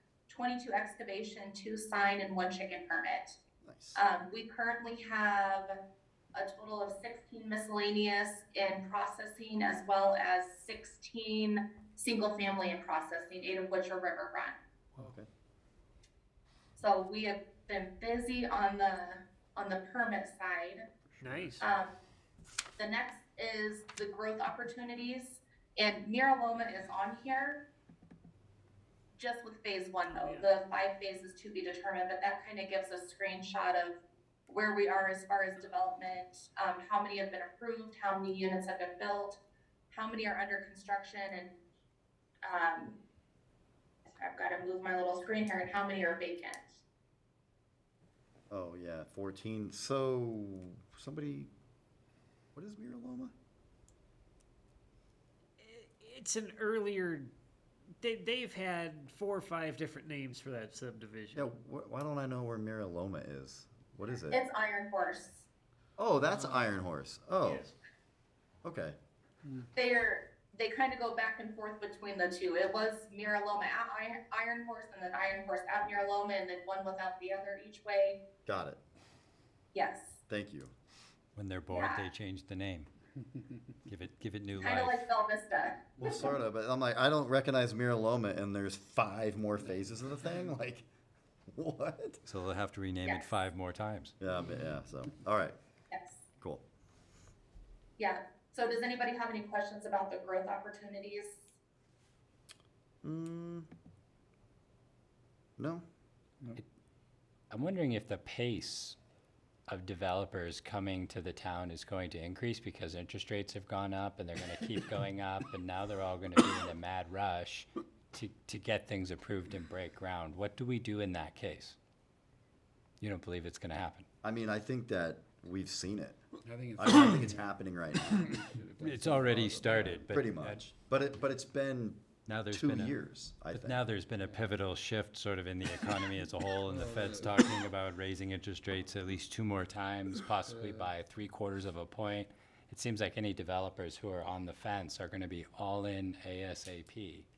twenty-two excavation, two sign, and one chicken permit. Nice. Um, we currently have a total of sixteen miscellaneous in processing as well as sixteen single-family in processing, eight of which are river run. Okay. So we have been busy on the, on the permit side. Nice. Um, the next is the growth opportunities, and Miraloma is on here. Just with phase one though, the five phases to be determined, but that kind of gives a screenshot of where we are as far as development, um, how many have been approved, how many units have been built, how many are under construction, and, um, I've got to move my little screen here, and how many are vacant. Oh, yeah, fourteen, so, somebody, what is Miraloma? It's an earlier. They, they've had four or five different names for that subdivision. Yeah, wh- why don't I know where Miraloma is? What is it? It's Iron Horse. Oh, that's Iron Horse, oh, Yes. okay, they're they kind of go back and forth between the two. It was Miraloma at Iron, Iron Horse and then Iron Horse at Miraloma and then one without the other each way. got it, Yes. thank you. When they're bored, Yeah. they change the name. Give it, give it new Kind of life. like Bell Vista. Well, sort of, but I'm like, I don't recognize Miraloma and there's five more phases of the thing, like, what? So they'll have to rename Yeah. it five more times. Yeah, but yeah, so, all right, Yes. cool. Yeah. So does anybody have any questions about the growth opportunities? Mm. No? I'm wondering if the pace of developers coming to the town is going to increase because interest rates have gone up and they're gonna keep going up and now they're all gonna be in a mad rush to, to get things approved and break ground. What do we do in that case? You don't believe it's gonna happen? I mean, I think that we've seen it. I think I mean, I think it's happening right now, It's already started, but. pretty that- much. But it, but it's been Now there's two been a. years, I But think. now there's been a pivotal shift sort of in the economy as a whole, and the Fed's talking about raising interest rates at least two more times, possibly by three quarters of a point. It seems like any developers who are on the fence are gonna be all in ASAP.